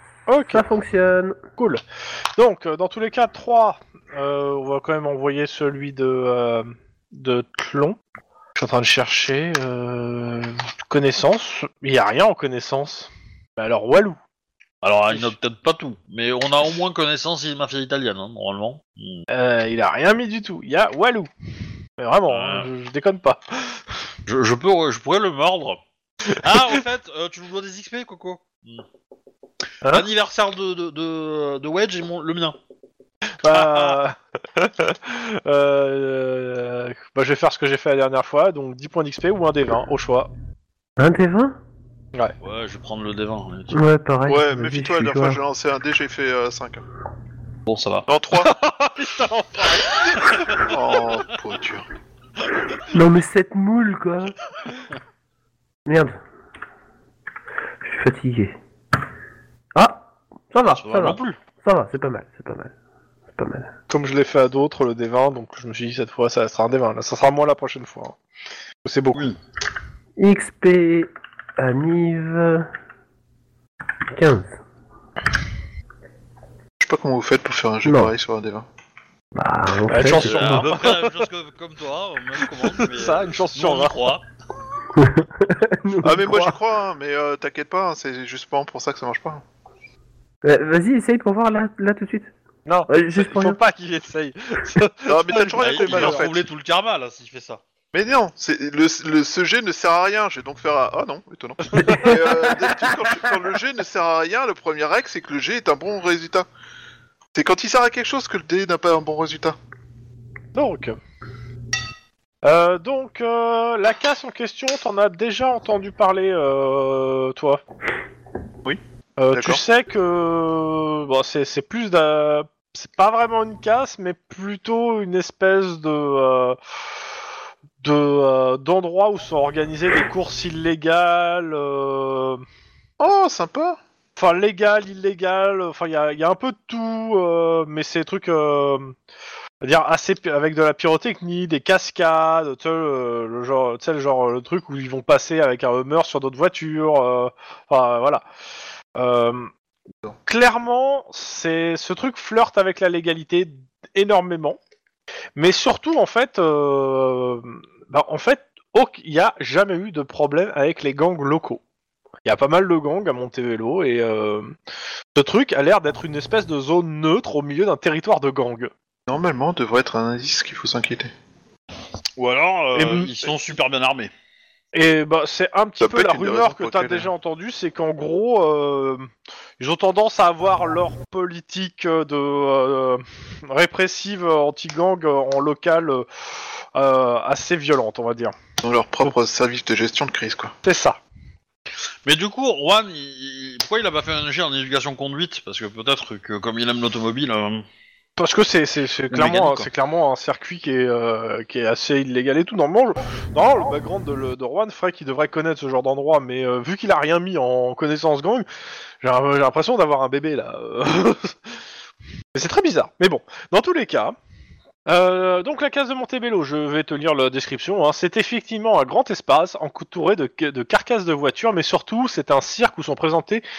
Ok, ça fonctionne. cool. Donc, euh, dans tous les cas, 3, on va quand même envoyer celui de, euh, de Tlon. Je suis en train de chercher. euh, connaissance. Il n'y a rien en connaissance. Bah alors, Walou. Alors, il n'a peut-être pas tout, mais on a au moins connaissance d'une mafia italienne, hein, normalement. Hmm. Euh, il a rien mis du tout. Il y a Walou. Mais vraiment, hein, Ah. je, je déconne pas. Je, je peux, je pourrais le mordre. Ah, en fait, euh, tu nous dois des XP, Coco. Hmm. Hein L'anniversaire de, de, de, de Wedge est mon, le mien. Bah, euh, bah, je vais faire ce que j'ai fait la dernière fois. Donc 10 points d'XP ou un des 20 au choix. Un des 20 Ouais, je vais prendre le D20. mais- Ouais, pareil. Ouais, vas-y, méfie-toi, la je suis dernière fois toi. j'ai lancé un dé, j'ai fait euh, 5. Bon, ça va. Non, 3. oh, poiture. Non, mais cette moule, quoi Merde. Je suis fatigué. Ah Ça va, ça, Ça va va. non plus. Ça va, c'est pas mal, c'est pas mal. C'est pas mal. Comme je l'ai fait à d'autres, le D20. Donc je me suis dit cette fois, ça sera un D20. Là, ça sera moins la prochaine fois. hein. C'est beaucoup. XP Aniv 15. Je sais pas comment vous faites pour faire un jeu Non. pareil sur un D20. Bah, on Ah, fait, chance c'est sur pas Euh, moi. à peu près la même chose que, comme toi, euh, même commande. Mais Ça, une chance nous, sur on y vingt. croit. nous, Ah, on mais moi croit. j'y crois, hein, mais euh, t'inquiète pas, hein, c'est justement pour ça que ça marche pas. Euh, Vas-y, essaye pour voir là, là tout de suite. Non, Ouais, juste pour faut rien. pas qu'il essaye. Non, mais t'as toujours Bah, rien il fait il mal va en fait. troubler tout le karma, là, s'il fait ça. Mais non, c'est- le, le- ce jet ne sert à rien, je vais donc faire un... Ah non, étonnant. Et, euh, d'habitude, quand, je- quand le jet ne sert à rien, le premier règle, c'est que le jet est un bon résultat. C'est quand il sert à quelque chose que le dé n'a pas un bon résultat. Donc, euh, donc euh, la casse en question, t'en as déjà entendu parler, euh, toi Oui. Euh, tu D'accord. sais que bon, c'est c'est plus d'un- c'est pas vraiment une casse, mais plutôt une espèce de euh, de euh, d'endroit où sont organisées des courses illégales. euh, Oh, sympa Enfin, légal, illégal, enfin, il y a, il y a un peu de tout, euh, mais c'est des trucs, euh, on va dire, assez, pi- avec de la pyrotechnie, des cascades, tu sais, euh, le genre, tu sais, le genre, le truc où ils vont passer avec un Hummer sur d'autres voitures, euh, enfin, voilà. Euh, clairement, c'est, ce truc flirte avec la légalité énormément, mais surtout, en fait, euh, bah, en fait, au- il n'y a jamais eu de problème avec les gangs locaux. Il y a pas mal de gangs à Montevideo et euh, ce truc a l'air d'être une espèce de zone neutre au milieu d'un territoire de gangs. Normalement, devrait être un indice qu'il faut s'inquiéter. Ou alors, euh, Et vous- ils sont super bien armés. Et bah, c'est un petit Ça peut peu être la une des raisons rumeur que pour tu as lesquelles- déjà entendue, c'est qu'en gros, euh, ils ont tendance à avoir leur politique de euh, répressive anti-gang en local euh, euh, assez violente, on va dire. Dans leur propre service de gestion de crise, quoi. C'est ça. Mais du coup, Juan, il- il- pourquoi il a pas fait un jet en éducation conduite Parce que peut-être que comme il aime l'automobile, euh, Parce que c'est c'est- c'est Ou clairement, Mégane, un- quoi. c'est clairement un circuit qui est, euh, qui est assez illégal et tout. Normalement, je- non, le background de, le- de Juan ferait qu'il devrait connaître ce genre d'endroit, mais euh, vu qu'il a rien mis en connaissance gang, j'ai j'ai l'impression d'avoir un bébé là. mais c'est très bizarre. Mais bon, dans tous les cas. euh, donc la case de Montebello, je vais te lire la description. hein. C'est effectivement un grand espace entouré de, de carcasses de voitures, mais surtout c'est un cirque où sont présentés